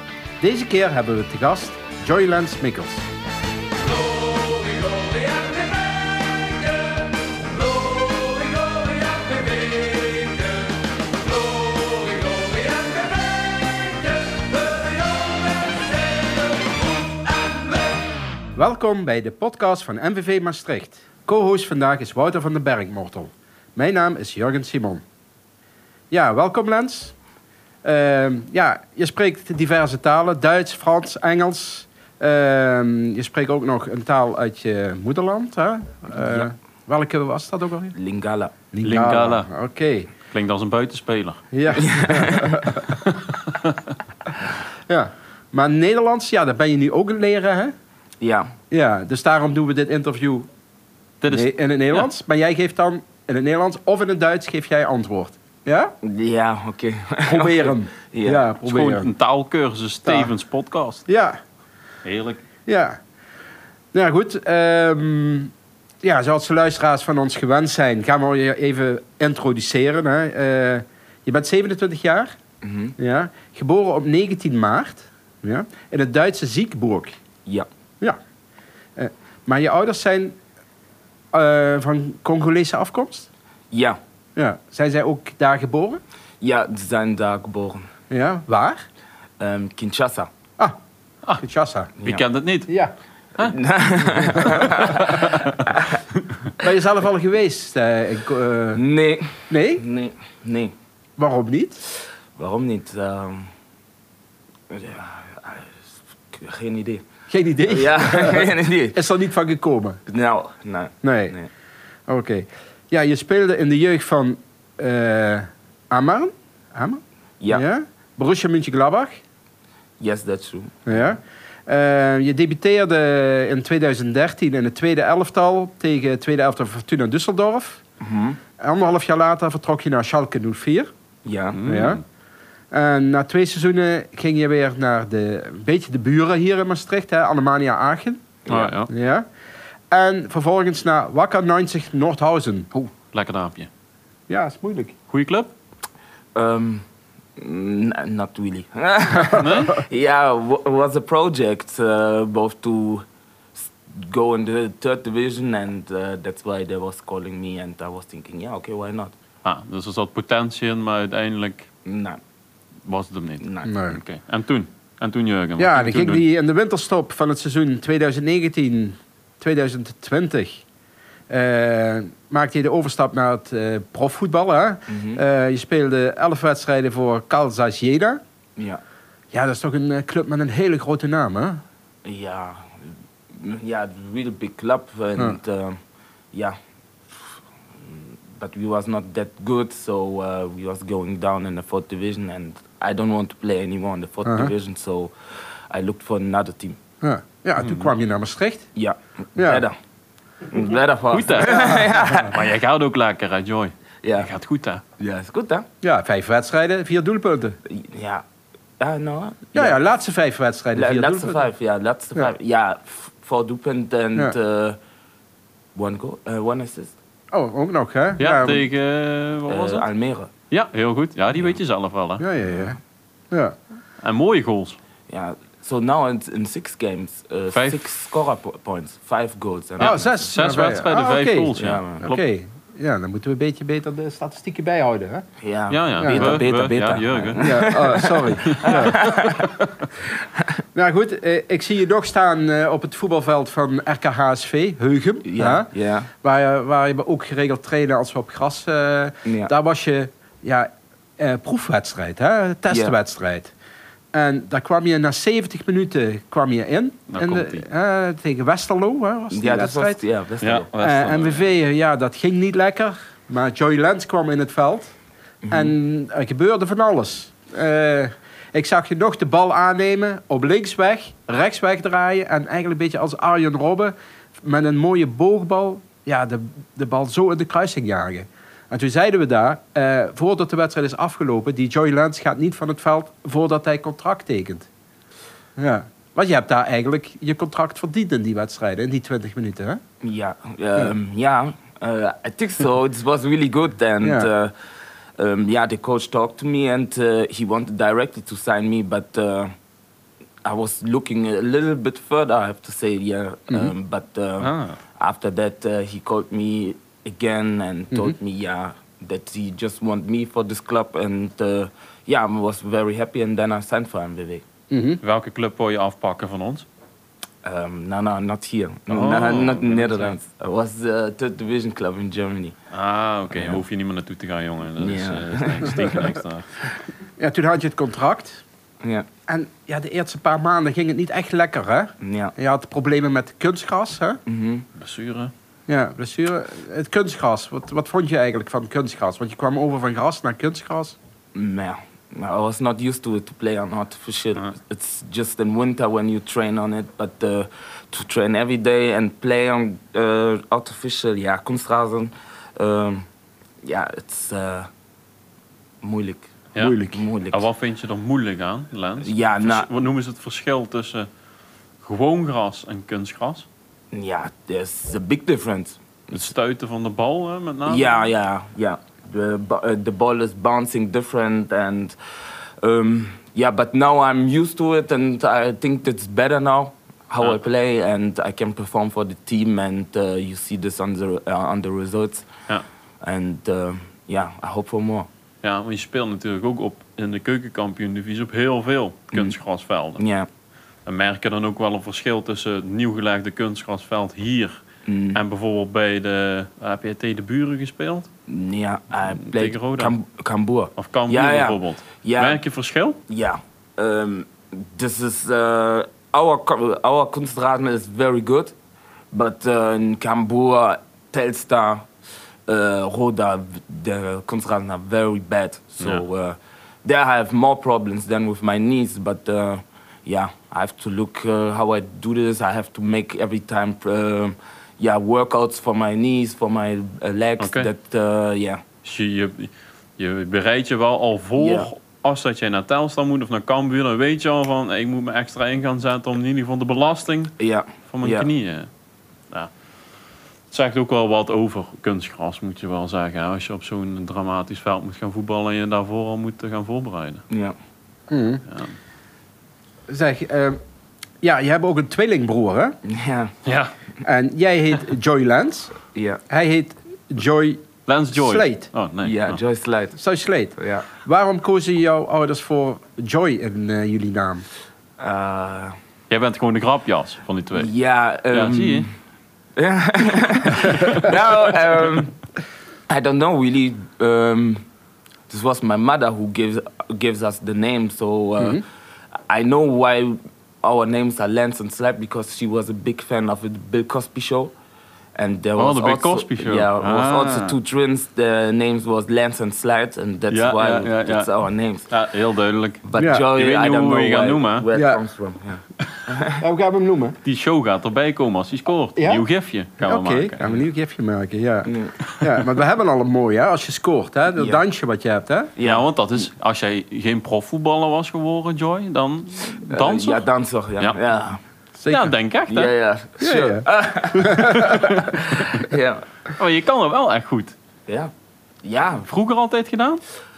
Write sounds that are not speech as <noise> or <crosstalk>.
Deze keer hebben we te gast Joyland Smikkels. Welkom bij de podcast van MVV Maastricht. Co-host vandaag is Wouter van den Bergmortel. Mijn naam is Jurgen Simon. Ja, welkom Lens. Ehm, ja, je spreekt diverse talen. Duits, Frans, Engels. Ehm, je spreekt ook nog een taal uit je moederland. Hè? Eh, Welke was dat ook alweer? Lingala. Lingala. Oké. Klinkt als een buitenspeler. Ja. <laughs> ja. Maar Nederlands, ja, dat ben je nu ook aan het leren, hè? Ja, Ja, dus daarom doen we dit interview Dit is, ne- in het Nederlands. Maar jij geeft dan in het Nederlands of in het Duits geef jij antwoord. Ja? ja oké. <laughs> <laughs> Proberen. Ja. ja, het is gewoon proberen. een taalkursus Stevens podcast. Ja. Heerlijk. Ja. Nou ja, goed. ehm, ja, zoals de luisteraars van ons gewend zijn, gaan we je even introduceren. Hè. Eh, je bent 27 jaar, Mhm. ja. geboren op 19 maart ja. in het Duitse Ziekburg. Ja, Ja. Eh, maar je ouders zijn eh, van Congolese afkomst? ja, Ja. Zijn zij ook daar geboren? ja, ze zijn daar geboren. Ja. Waar? Ehm, Kinshasa. Ah, Ah. Kinshasa. Wie kent het niet? Ja. <laughs> Ben je zelf al geweest? eh, in Co- eh, Nee, nee? nee, nee. Waarom niet? Waarom niet? Ehm, ja, eh, geen idee. Geen idee. Ja, <laughs> geen idee. <laughs> Is er niet van gekomen? Nou, nee. Nee. nee. Oké. Ja, je speelde in de jeugd van eh Amman. Amman? Ja, Borussia Mönchengladbach. yes, that's true. Ja. Eh, je debuteerde in 2013 in het tweede elftal tegen het tweede elftal Fortuna Düsseldorf. Mhm. Anderhalf jaar later vertrok je naar Schalke 04. Ja, Mhm. Mm. Ja. En na twee seizoenen ging je weer naar de, een beetje de buren hier in Maastricht, hè, Alemania Aachen. Ja. Ja. Ah, ja. Ja. En vervolgens naar Wakker 90 Noordhausen. Lekker naapje. Ja, is moeilijk. Goeie club? Ehm, n- not really. <laughs> yeah, w- was a project uh, both to s- go in the third division, and uh, that's why they was calling me, and I was thinking, yeah, okay, why not? Ah, dus er zat potentie in, maar uiteindelijk No, was het hem niet. no. Nee. Oké. En toen? En toen Jurgen? Ja, Wat dan ging je ging toen doen? die in de winterstop van het seizoen 2019, 2020. eh, maakte je de overstap naar het eh, profvoetbal. Hè? Mhm. Eh, je speelde 11 wedstrijden voor Calzas Jena. Yeah, Ja, dat is toch een eh, club met een hele grote naam, hè? yeah, yeah. Really big club, and um, yeah. But we was not that good, so uh, we was going down in the fourth division, and I don't want to play anymore in the 4th Uh-huh. division, so I looked for another team. Ja, ja toen kwam je naar Maastricht. Ja, Ja. verder. Verder vast. Goed hè? <laughs> Maar jij gaat ook lekker hè, Joy? Ja. Jij gaat goed hè? ja, is goed hè? Ja, vijf wedstrijden, vier doelpunten. Ja. Ja, nou. Ja, ja, laatste vijf wedstrijden, La- vier laatste doelpunten. vijf, ja, laatste Ja. vijf. Ja, v- voor doelpunt en Ja. eh, one goal, eh, one assist. Oh, ook nog, hè? Ja, tegen... eh, Wat was Eh, het? Almere. Ja, heel goed. Ja, die weet je zelf wel hè. Ja, ja, ja. Ja, En mooie goals. Ja, so now in, in six games, eh, Vijf. six scorer po- points, five goals. en- Ah, Oh, zes. Zes Ja, wedstrijden, ah, vijf oké. goals. Ja, Ja, man. oké. klopt. Ja, dan moeten we een beetje beter de statistieken bijhouden, hè? Ja, Ja, ja. beter, We- beter, we- beter. Ja, Jurgen. Ja, oh, <laughs> sorry. Ja. Nou goed, eh, ik zie je nog staan eh, op het voetbalveld van RKHSV, Heugem. Ja, Ja. ja. Waar, je- waar je ook geregeld trainen als we op gras. eh, Ja. Daar was je ja, eh, proefwedstrijd, hè? testwedstrijd. En daar kwam je na 70 minuten kwam je in. Nou En de- komt-ie. eh, tegen Westerlo hè, was die Ja, dat was, wedstrijd. ja, best Ja, wel. Eh, MVV, ja, dat ging niet lekker. Maar Joy Lens kwam in het veld. En er gebeurde van alles. Eh, ik zag je nog de bal aannemen, op links weg, rechts wegdraaien. En eigenlijk een beetje als Arjen Robben met een mooie boogbal ja, de, de bal zo in de kruising jagen. En toen zeiden we daar, eh, voordat de wedstrijd is afgelopen... die Joy Lens gaat niet van het veld voordat hij contract tekent. Ja. Want je hebt daar eigenlijk je contract verdiend in die wedstrijden, in die 20 minuten. Hè? Yeah, um, yeah. Uh, I think so. it was really good, and Yeah. uh, um, yeah, the coach talked to me and uh, he wanted directly to sign me, but uh, I was looking a little bit further, I have to say, yeah. Um, but uh, Ah. after that, uh, he called me again and told me, yeah, that he just want me for this club. And uh, yeah, I was very happy. And then I signed for MBW. Welke club wil je afpakken van ons? Um, no, no, not here. Oh, no, not in okay. Netherlands. I was uh, third division club in Germany. Ah, oké. Ja. Daar hoef je niet meer naartoe te gaan, jongen. Dat is Ja. eh, stink- stinken extra. Ja, toen had je het contract. Yeah, En ja, de eerste paar maanden ging het niet echt lekker, hè? yeah. Je had problemen met kunstgras, hè? Mhm. Blessure. Ja, blessure. Het kunstgras, wat, wat vond je eigenlijk van kunstgras? Want je kwam over van gras naar kunstgras. No, no, I was not used to it to play on artificial. Uh-huh. It's just in winter when you train on it, but uh, to train every day and play on uh, artificial, yeah, Kunstrasen, um, yeah, it's uh, moeilijk. Ja. Moeilijk. Moeilijk. En wat vind je er moeilijk aan, Lens? Ja, Vers- nou- Wat noemen ze het verschil tussen gewoon gras en kunstgras? Yeah, there's a big difference. Het stuiten van de bal, hè, met name? Yeah, yeah, yeah. The, bu- uh, the ball is bouncing different, and um, yeah, but now I'm used to it, and I think it's better now how I Ah. play, and I can perform for the team, and uh, you see this on the uh, on the results, Ja. and uh, yeah, I hope for more. Ja, want je speelt natuurlijk ook op, in de keukenkampioen-divisie op heel veel Hm. kunstgrasvelden. Yeah, En merk je dan ook wel een verschil tussen het nieuwgelegde kunstgrasveld hier Mm. en bijvoorbeeld bij de APT de Buren gespeeld? yeah, I played Tegen Roda. Cam- Cambuur. Of Cambuur Ja, ja. bijvoorbeeld? Ja. Merk je verschil? Yeah, um, this is uh, our co- our Kunstrasen is very good, but uh, in Cambuur, Telstar, uh, Roda, the Kunstrasen are very bad. So Yeah. uh, there I have more problems than with my knees, but. Uh, yeah, I have to look uh, how I do this. I have to make every time, um yeah, workouts for my knees, for my uh, legs. Okay. That uh, yeah, Dus je, je, je bereidt je wel al voor Ja. als dat jij naar Telstar moet of naar Cambuur, dan weet je al van hey, ik moet me extra in gaan zetten om in ieder geval de belasting yeah, van mijn yeah. knieën. Ja. Het zegt ook wel wat over kunstgras, moet je wel zeggen. hè. Als je op zo'n dramatisch veld moet gaan voetballen en je daarvoor al moet eh, gaan voorbereiden. Yeah, <laughs> Ja. Zeg, eh, ja, je hebt ook een tweelingbroer, hè? yeah, Ja, En jij heet Joy Lance. yeah, Hij heet Joy, Lens Joy. Slate. Oh, nee. yeah. Oh. Joy Slide. Zou Sleet. Yeah. Waarom kozen jouw ouders voor Joy in eh, jullie naam? Uh, Jij bent gewoon de grapjas van die twee. yeah. Um, ja, zie je? <laughs> Yeah. <laughs> no, um, I don't know really. Um, this was my mother who gives gives us the name, so uh, Mm-hmm. I know why our names are Lance and Slap because she was a big fan of the Bill Cosby Show, and there Oh, was the Bill also, Cosby Show. Yeah, there was Ah. also two twins. Their names was Lance and Slide, and that's Yeah, why yeah, yeah, that's yeah. our names. Ja, heel duidelijk. But Yeah. Joey, You I know don't who know you gonna why- name, huh? where Yeah. it comes from. Yeah. Ja, we gaan hem noemen. Die show gaat erbij komen als hij scoort. Ja? Nieuw gifje gaan Oké, we maken. gaan we een nieuw gifje maken, ja. ja. Maar we hebben al een mooi, hè, als je scoort, hè. Dat Ja. dansje wat je hebt, hè. Ja, want dat is, als jij geen profvoetballer was geworden, Joy, dan Uh, danser? yeah, dancer. Yeah. yeah. yeah. Eh, Zeker. Ja, denk echt. Hè? Yeah, yeah, Ja, sure. ja. Eh. Yeah, Maar Oh, je kan het wel echt goed. yeah, yeah, Vroeger altijd gedaan?